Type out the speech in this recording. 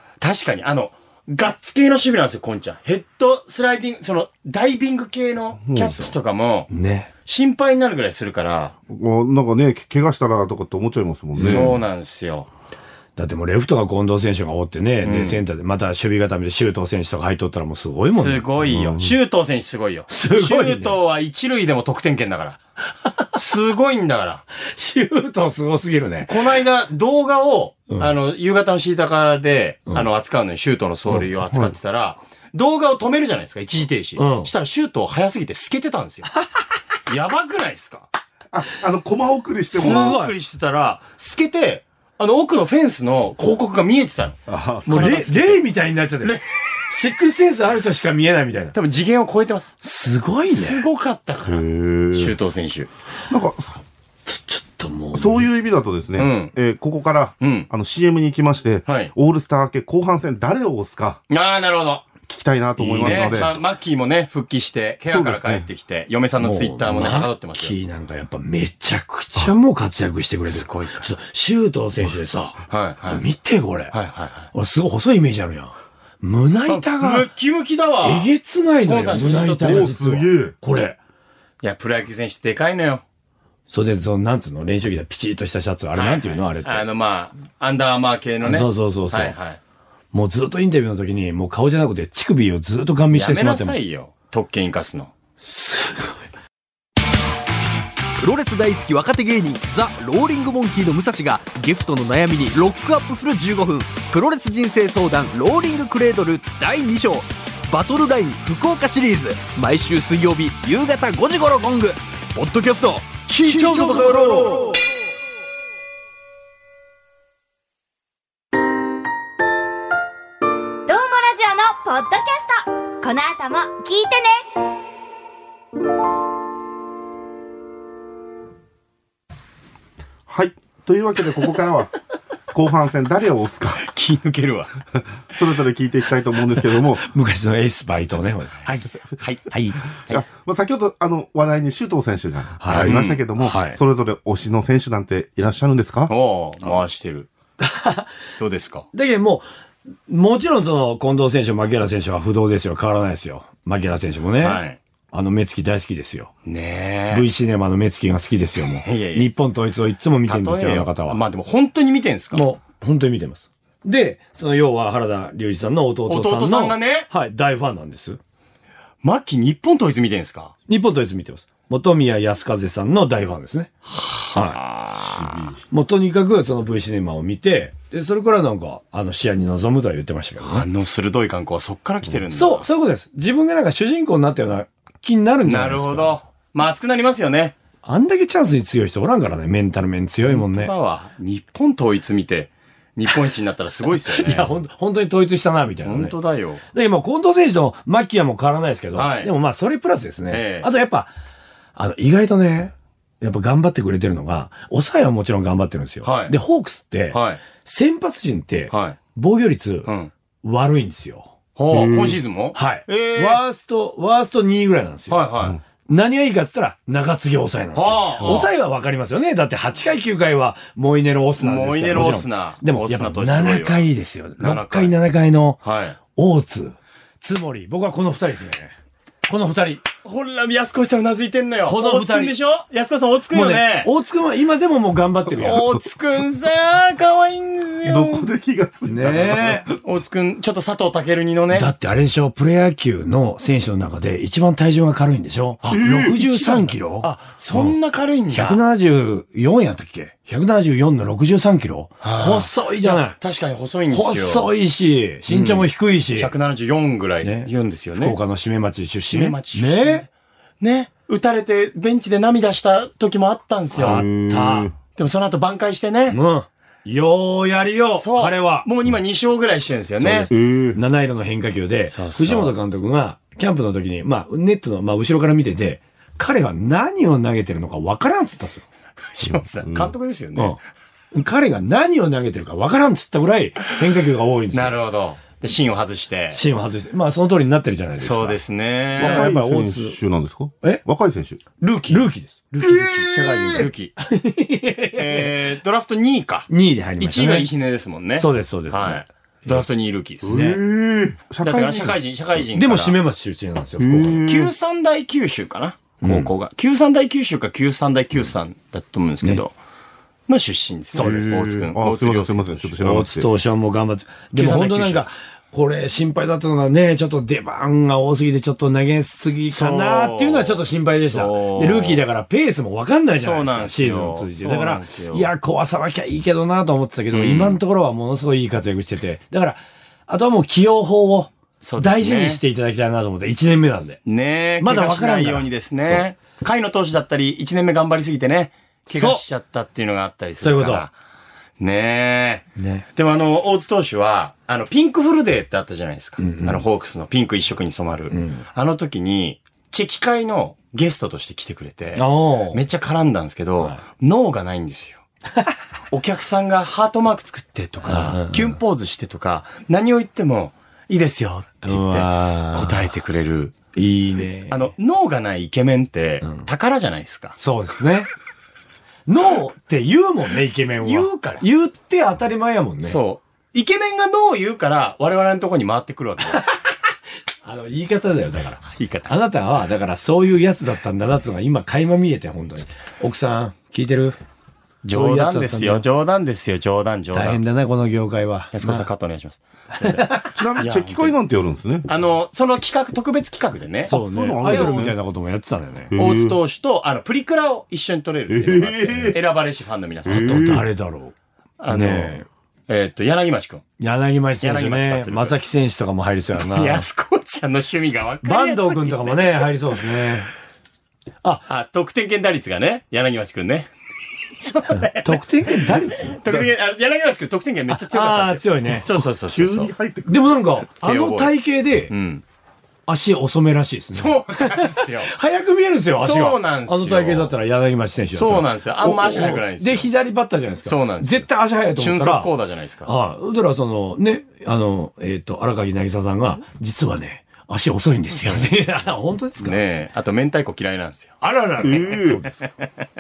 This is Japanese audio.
確かに、あの、ガッツ系の守備なんですよ、コンちゃん。ヘッドスライディング、その、ダイビング系のキャッチとかも、ね。心配になるぐらいするから、おなんかね、け怪我したらとかって思っちゃいますもんね。そうなんですよ。だってもうレフトが近藤選手がおってね、うで、んセンターで、また守備固めで周東選手とか入っとったらもうすごいもんすね。ごいよ。周東選手すごいよ。すごいね周東は一塁でも得点圏だ から。すごいんだから。周東すごすぎるね。この間動画を、うんあの、夕方のシータカで、うんあの、扱うのに、シュートの走塁を扱ってたら、動画を止めるじゃないですか、一時停止。うんしたらシュート早すぎて透けてたん ですよ。やばくないですかあ、あの、コマ送りしてすもらう。いごくりしてたら、透けて、あの、奥のフェンスの広告が見えてたの。あもう体レ、透けてレイみたいになっちゃってる。シックスセンスある人しか見えないみたいな。多分次元を超えてます。すごいすごかったから、ー周東選手。なんか、ちょっともう。そういう意味だとですね、うんえーここから、うんあの CM に行きまして、はいオールスター明け後半戦誰を押すかああ、なるほど。聞きたいなと思いますのねで、さマッキーもね、復帰して、ケアからそうですね帰ってきて、嫁さんのツイッターもね、マはかどっッてますキよ。ーなんかやっぱめちゃくちゃもう活躍してくれてる。すごいからちょっと周東選手でさ、はい、はい。見てこれ。はい、は俺すごい細いイメージあるやん。胸い。板がム、ッキムキだわ。えいげつないのコンさよ。ん写真胸撮って板がお実はすげえ。これ。や、プロ野球選手でかいのよ。それで、その、なんつうの練習着でピチッとしたシャツ。あれなんていうのあれって。あの、まあ、アンダーアーマー系のね。そうそうそうそうはい、はい。もうずっとインタビューの時に、もう顔じゃなくて乳首をずっとガン見しやてめしまなってさいよ。特権生かすの。プロレス大好き若手芸人ザ・ローリングモンキーの武蔵がゲストの悩みにロックアップする15分プロレス人生相談ローリングクレードル第2章バトルライン福岡シリーズ毎週水曜日夕方5時頃ゴングポッドキャスト聞いちゃうぞバカ野郎どうもラジオのポッドキャストこの後も聞いてねはい。というわけで、ここから は、後半戦誰を押すか、気抜けるわ。 それぞれ聞いていきたいと思うんですけれども、昔のエースバイトね。はい。はい。はい。いやまあ、先ほど、あの、話題に周東選手がはいありましたけども、うんはいそれぞれ推しの選手なんていらっしゃるんですかおお回してる。 どうですかだけどもう、もちろんその、近藤選手、牧原選手は不動ですよ。変わらないですよ。牧原選手もね。はいあの、目つき大好きですよ。ねえ。 V シネマの目つきが好きですよ、もう。いやいや日本統一をいつも見てるんですよ、例あえよの方は。まあでも本当に見てんすかもう、本当に見てます。で、その、要は原田隆一さんの弟さんの。弟さんがねはい、大ファンなんです。マッキー日本統一見てんすか日本統一見てます。元宮康和さんの大ファンですね。はい。もうとにかくその V シネマを見て、で、それからなんか、あの、試合に臨むとは言ってましたけどね。あの鋭い眼光はそっから来てるんだ。そう、そういうことです。自分がなんか主人公になったような気になるんじゃなないでるすか。ほ。ど。まあ熱くなりますよね。あんだけチャンスに強い人おらんからね、メンタル面強いもんね。本当だわ。日本統一見て、日本一になったらすごいですよ いね。や、ほんと本当に統一したな、みたいなね。本当だよ。で、今、近藤選手とマッキアも変わらないですけど、はいでもまあ、それプラスですね。ええあとやっぱ、あの、意外とね、やっぱ頑張ってくれてるのが、抑えはもちろん頑張ってるんですよ。はいで、ホークスって、はい。先発陣って、はい。防御率うん。悪いんですよ。ほう、今シーズンもはい、ええワースト、ワースト2位ぐらいなんですよ。はいはい。何がいいかって言ったら、中継ぎ抑えなんですよ。はあ抑えはわかりますよね。だって8回9回はモイネロ・オスナですからモイネロオスナもちろんでも、オスやっナぱとしてすごいよ7回ですよ。6回回7回のはい。大津、つもり。僕はこの2人ですね。この2人。ほら、安越さんうなずいてんのよ。この大二人津くんでしょ安越さん大津くんもようねね、。大津くんは今でももう頑張ってるやん。大津くんさ、可愛いんですどよこ。で気がついたのね大津くん、ちょっと佐藤健にのねえ。だ。ってあれでしょ、プロ野球の選手の中で一番体重が軽いんでしょ ?63 キロあ、そんな軽いんだ。 174やったっけ ?174 の63キロ、はあ細いじゃない。確かに細いんですよ。細いし、身長も低いし、 174ぐらいね言うんですよね。福岡の締め町出身。姫町出身でねね、打たれてベンチで涙した時もあったんですよ。あっでもその後挽回してねた。。うん。ようやりよ、そう彼は。もう今2勝ぐらいしてるんですよね。七色の変化球で、そうそう藤本監督が、キャンプの時に、まあ、ネットの、まあ、後ろから見てて、彼は何を投げてるのか分からんっつったんですよ。島本さん、監督ですよね。うん。彼が何を投げてるか分からんっつったぐらい変化球が多いんですよ。なるほど。で、芯を外して。芯を外して。まあ、その通りになってるじゃないですか。そうですね。若やっぱり大い津選手なんですかえ若い選手。ルーキー。ルーキーです。ルーキー。世界でルーキー。えー、ドラフト2位か。 2位で入りました、 1ね。位がイヒネですもんね。そうでです、そうです、はい。ドラフト2位ルーキーです。ね社だから社人会人、社会人。でも、島松出身なんですよ、福岡の。九三大九州かな高校が。九三大九州か九三大九三だと思うんですけど、の出身ですね。そうです。大津くん。あ、大す津み亮ません、す介みません。ちょっと知らな大くて津。投手はもう頑張って。でも本当なんか、これ心配だったのがね、ちょっと出番が多すぎて、ちょっと投げすぎかなっていうのはちょっと心配でした。で、そうルーキーだからペースもわかんないじゃないですそうなんか、ですシよーズンを通じて。そだうかなんらですよ、いや、壊さなきゃいいけどなと思ってたけど、今のところはものすごいいい活躍してて、だから、あとはもう起用法をそうですね大事にしていただきたいなと思って、1年目なんで。ねえ、まだ怪我しわからなんいからようにですね。回の投手だったり、1年目頑張りすぎてね、怪我しちゃったっていうのがあったりするから。そういうこねえ。ねでもあの、大津投手は、あの、ピンクフルデーってあったじゃないですか。あの、ホークスのピンク一色に染まる。あの時に、チェキ会のゲストとして来てくれて、おーめっちゃ絡んだんですけど、はい脳がないんです よ。お客さんがハートマーク作ってとうんうんかうん、キュンポーズしてとか、何を言っても、いいですよって言って、うわー答えてくれる。いいねあの、脳がないイケメンって、宝じゃないですか。そうですね。ノーって言うもんね、イケメンは。言うから言って当たり前やもんね。う。そう。イケメンが脳を言うから、我々のところに回ってくるわ けです。あの、言い方だよ、だから。言い方。あなたは、だからそういうやつだったんだなっていうのが今垣間見えて、本当に。奥さん、聞いてる冗そういうやつ談だでったんすだよ、冗談ですよ、冗談、冗大変談。だな、この業界は。安子さん、まカットお願いします。ちなみに、チェキ会なんてやるんですね。あの、その企画、特別企画でねあ、そうそうなね。のアイドルみたいなこともやってたんだよね。大津投手と、あの、プリクラを一緒に撮れるっていうのがあって、選ばれしファンの皆さんと、誰だろあうの、ねえーっと、柳町くん。え柳町選手柳町達ね。郎正木選手とかも入りそうやな。安子さんの趣味が分か坂りやすい。東くんとかも。ね、入りそうですね。あ、得点圏打率がね、柳町くん ね。得点圏誰 得点圏、あの柳町くん得点圏めっちゃ強かったんですよ。あー強いねそうそうそうそ急うそうに。入ってくる。でもなんか、あ帝王のボーイ体型でうん。足遅めらしいですね。そうなんですよ。早く見えるんですよ、足が。そうなんですよあの体型だったら柳町選手だったらそうなんですよあんま足速くないんですよで、左バッターじゃないですか。そうなんですよ絶対足速いと思瞬ったら。速高打じゃないですか。はい。だから、その、ね、あの、えっ、と、荒垣渚さんが、実はね、足遅いんです よね。あ本当ですかねえ。あと、明太子嫌いなんですよ。あららら、そうですか。